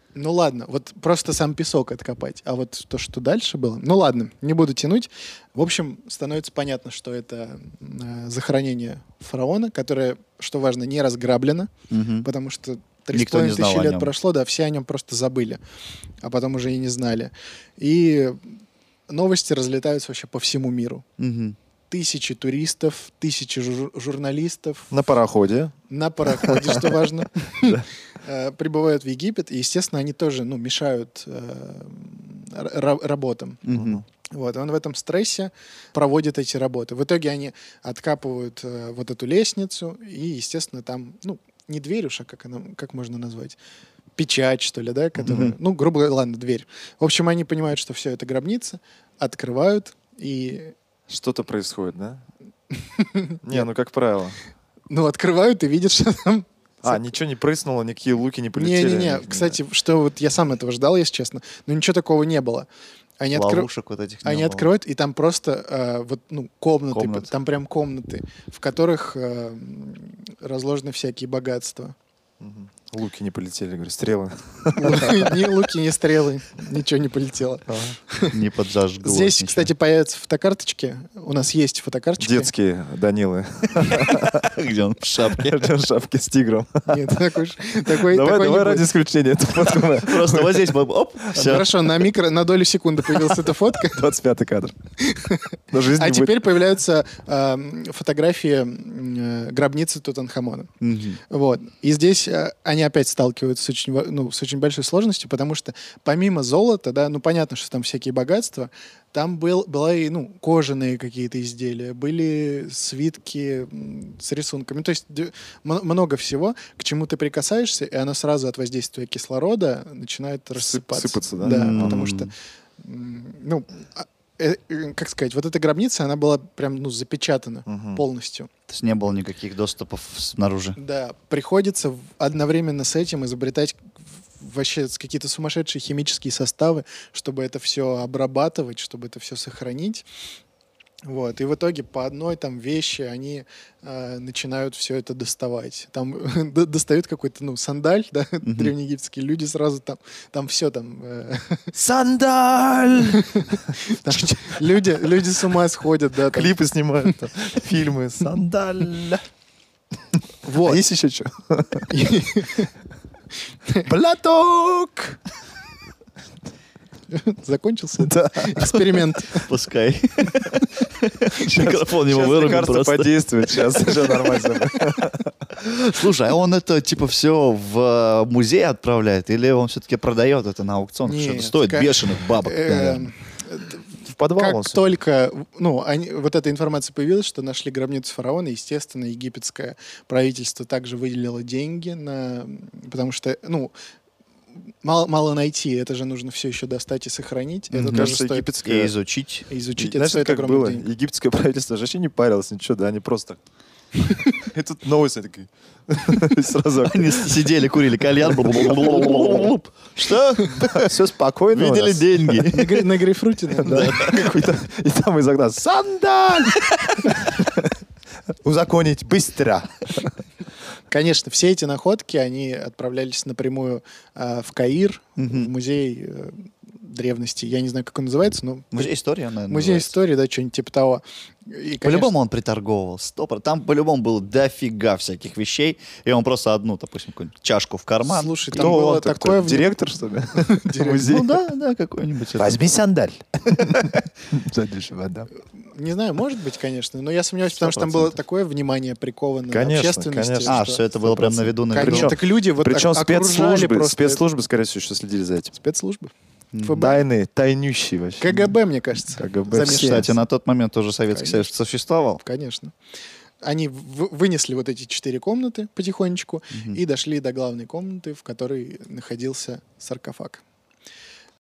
Ну ладно, вот просто сам песок откопать, а вот то, что дальше было, ну ладно, не буду тянуть. В общем, становится понятно, что это э, захоронение фараона, которое, что важно, не разграблено, Мгм. потому что Никто не 3,5 знал тысячи о лет нем. прошло, да, все о нем просто забыли, а потом уже и не знали. И новости разлетаются вообще по всему миру. Мгм. Тысячи туристов, тысячи жур- журналистов На пароходе. на пароходе, что важно, э, прибывают в Египет, и, естественно, они тоже, ну, мешают э, ра- работам. Мгм. Вот, он в этом стрессе проводит эти работы. В итоге они откапывают э, вот эту лестницу, и, естественно, там, ну, не дверь уж, а как, она, как можно назвать? Печать, что ли, да? Которая, Мгм. Ну, грубо говоря, ладно, дверь. В общем, они понимают, что все это гробница, открывают, и Что-то происходит, да? Не, ну как правило. Ну, открывают и видят, что там... А, ничего не прыснуло, никакие луки не полетели? Не-не-не, Ни- кстати, что вот я сам этого ждал, если честно, но ничего такого не а было. Они, откры- Ловушек вот этих не Они было. открывают, и там просто э, вот, ну, комнаты, Комнаты. там прям комнаты, в которых э, м, разложены всякие богатства. Мгм. Луки не полетели, говорю, стрелы. Ни луки, ни стрелы, ничего не полетело. Не поджажгло. Здесь, ничего. кстати, появятся фотокарточки. У нас есть фотокарточки. Детские Данилы. Где он? В шапке. Шапки с тигром. Нет, такой, ж- такой, такой не Давай, давай ради будет. исключения. Это потом Просто вот здесь, боб, оп, все. Хорошо, на микро, на долю секунды появилась эта фотка. 25 кадр. Но жизнь А не будет. теперь появляются эм, фотографии м, э, гробницы Тутанхамона. Вот. И здесь э, они опять сталкиваются с очень, во- ну, с очень большой сложностью, потому что помимо золота, да, ну понятно, что там всякие богатства, там был, была и ну, кожаные какие-то изделия, были свитки м, с рисунками. То есть д- м- много всего, к чему ты прикасаешься, и оно сразу от воздействия кислорода начинает рассыпаться. сыпаться, да? М. потому что, м, ну, а, э, э, как сказать, вот эта гробница, она была прям, ну, запечатана Мгм. полностью. То есть не было никаких доступов снаружи. Да, приходится в- одновременно с этим изобретать в- вообще с- какие-то сумасшедшие химические составы, чтобы это все обрабатывать, чтобы это все сохранить. Вот. И в итоге по одной там вещи они э, начинают все это доставать. Там до- достают какой-то, ну, сандаль, да, древнеегипетские люди сразу там, там все там... э, Сандаль! там люди, люди с ума сходят, да. там. Клипы снимают, там, фильмы. Сандаль. А Вот. есть еще что? Платок! Закончился этот эксперимент. Пускай. Микрофон его Сейчас вырубим лекарство просто. подействует. Сейчас уже нормально. всё будет. Слушай, а он это типа все в э, музей отправляет или он все-таки продает это на аукцион? Потому что Нет, это стоит ка- бешеных бабок. Эм, наверное. В подвал он Как только ну, они, вот эта информация появилась, что нашли гробницу фараона, естественно, египетское правительство также выделило деньги на... Потому что, ну, мало, мало найти, это же нужно все еще достать и сохранить. Это Мне тоже Кажется, стоит И египетское... изучить. изучить. это Знаешь, стоит как огромных было? денег. Египетское правительство же вообще не парилось, ничего, да, они просто... И тут новости такие. Сразу Они с- сидели, курили кальян. бу-бу-бу-бу-бу-бу-бу. Что? все спокойно. у Видели нас. деньги. На, гри- на грейпфруте, наверное. Да. Какой-то- И там из окна сандаль! Узаконить быстро. Конечно, все эти находки, они отправлялись напрямую а, в Каир, в музей э, древности. Я не знаю, как он называется, но... Музей истории, он, наверное, Музей называется. истории, да, что-нибудь типа того. И, конечно, По-любому он приторговывал. Стопор. Там по-любому было дофига всяких вещей. И он просто одну, допустим, какую-нибудь чашку в карман. Слушай, там Кто было Ну, он? Ты такое... кто, в- Директор, что ли? Музей. Ну да, да, какой-нибудь. это. сандаль. Следующий вода. Не знаю, может быть, конечно, но я сомневаюсь, потому что там 100%. было такое внимание приковано Конечно, общественности. конечно. А, что это было прям на виду, на Конечно, виду. так люди вот Причем ок- окружали спецслужбы, просто спецслужбы, скорее всего, еще следили за этим. это. спецслужбы. ФБ. Тайные, тайнющие вообще. КГБ, мне кажется. КГБ. замешано. Все. Кстати, на тот момент тоже Советский Конечно. Союз существовал. Конечно. Они в- вынесли вот эти четыре комнаты потихонечку и дошли до главной комнаты, в которой находился саркофаг.